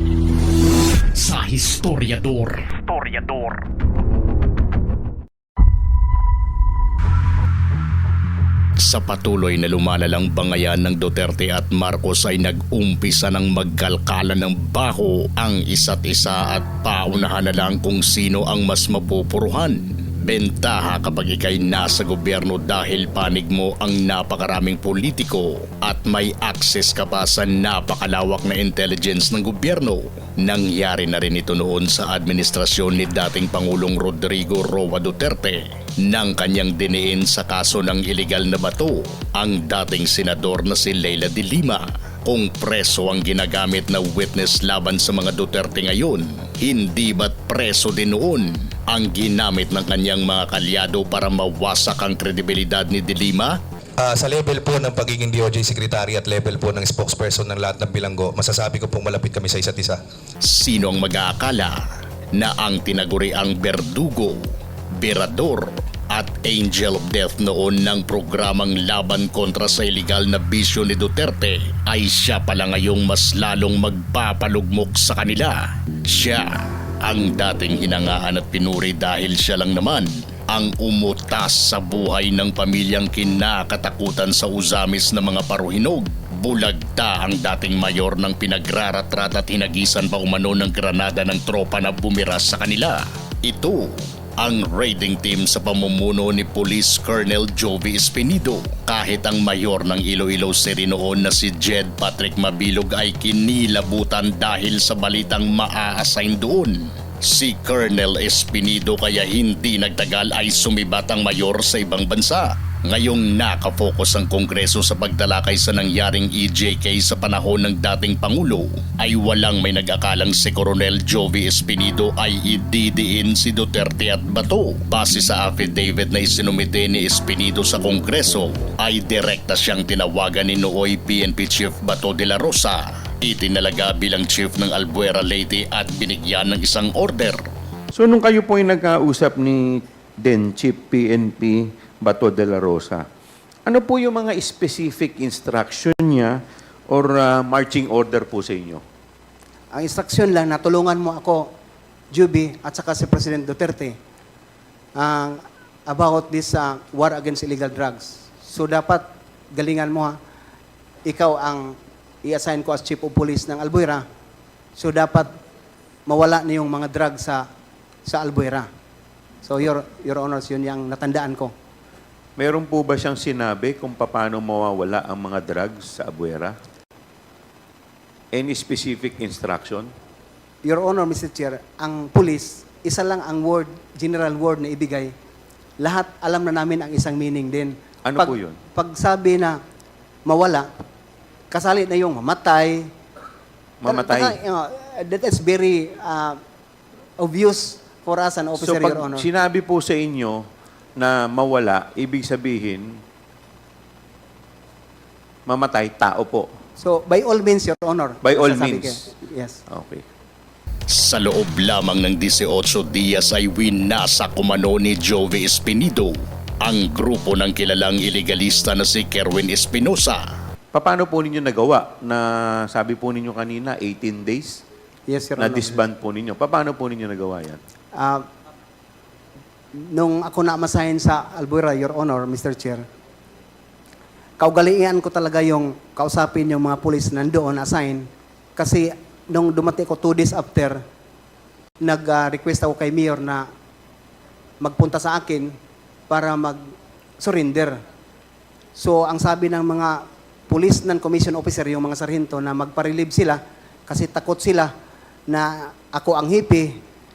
sa Historiador. Historiador. Sa patuloy na lumalalang bangayan ng Duterte at Marcos ay nag-umpisa ng magkalkalan ng baho ang isa't isa at paunahan na lang kung sino ang mas mapupuruhan. Bentaha kapag ikay nasa gobyerno dahil panig mo ang napakaraming politiko at may access ka pa sa napakalawak na intelligence ng gobyerno. Nangyari na rin ito noon sa administrasyon ni dating Pangulong Rodrigo Roa Duterte nang kanyang diniin sa kaso ng iligal na bato ang dating senador na si Leila de Lima. Kung preso ang ginagamit na witness laban sa mga Duterte ngayon, hindi ba't preso din noon ang ginamit ng kanyang mga kalyado para mawasak ang kredibilidad ni De Lima? Ah, sa level po ng pagiging DOJ Secretary at level po ng spokesperson ng lahat ng bilanggo, masasabi ko pong malapit kami sa isa't isa. Sino ang mag-aakala na ang tinaguriang berdugo, berador at angel of death noon ng programang laban kontra sa iligal na bisyo ni Duterte ay siya pala ngayong mas lalong magpapalugmok sa kanila. Siya ang dating hinangaan at pinuri dahil siya lang naman ang umutas sa buhay ng pamilyang kinakatakutan sa usamis ng mga paruhinog. Bulagta ang dating mayor ng pinagraratrat at hinagisan pa umano ng granada ng tropa na bumiras sa kanila. Ito ang raiding team sa pamumuno ni Police Colonel Jovi Espinido. Kahit ang mayor ng Iloilo City noon na si Jed Patrick Mabilog ay kinilabutan dahil sa balitang maa-assign doon. Si Colonel Espinido kaya hindi nagtagal ay sumibat ang mayor sa ibang bansa. Ngayong nakafocus ang Kongreso sa pagtalakay sa nangyaring EJK sa panahon ng dating Pangulo, ay walang may nag-akalang si Coronel Jovi Espinido ay ididiin si Duterte at Bato. Base sa affidavit na isinumite ni Espinido sa Kongreso, ay direkta siyang tinawagan ni Nooy PNP Chief Bato de la Rosa. Itinalaga bilang chief ng Albuera Leyte at binigyan ng isang order So nung kayo po yung nagkausap ni Den Chief PNP Bato de la Rosa, ano po yung mga specific instruction niya or uh, marching order po sa inyo? Ang instruction lang, natulungan mo ako, Juby, at saka si President Duterte, ang about this uh, war against illegal drugs. So dapat galingan mo ha. Ikaw ang i-assign ko as Chief of Police ng Albuera. So dapat mawala na yung mga drugs sa sa Albuera. So your your honors yun yung natandaan ko. Meron po ba siyang sinabi kung paano mawawala ang mga drugs sa Abuera? Any specific instruction? Your Honor, Mr. Chair, ang police, isa lang ang word, general word na ibigay. Lahat alam na namin ang isang meaning din. Ano po yun? Pag sabi na mawala, kasali na yung mamatay. Mamatay. You know, that is very uh, obvious for us, an officer, so pag Your Honor. sinabi po sa inyo na mawala, ibig sabihin, mamatay, tao po. so, by all means, Your Honor. By all means. ko. Yes. Okay. Sa loob lamang ng 18 dias ay winasa kumano ni Jove Espinido ang grupo ng kilalang iligalista na si Kerwin Espinosa. Paano po ninyo nagawa na sabi po ninyo kanina 18 days Yes, Your na Honor. disband po ninyo? Paano po ninyo nagawa yan? Ah, nung ako na-masahin sa Albuera, Your Honor, Mr. Chair, kaugalian ko talaga yung kausapin yung mga pulis nandoon, assign. Kasi nung dumating ko two days after, nag-request ako kay Mayor na magpunta sa akin para mag-surrender. So, ang sabi ng mga police non-commission officer, yung mga sarhento, na magpa-relieve sila kasi takot sila na ako ang hipi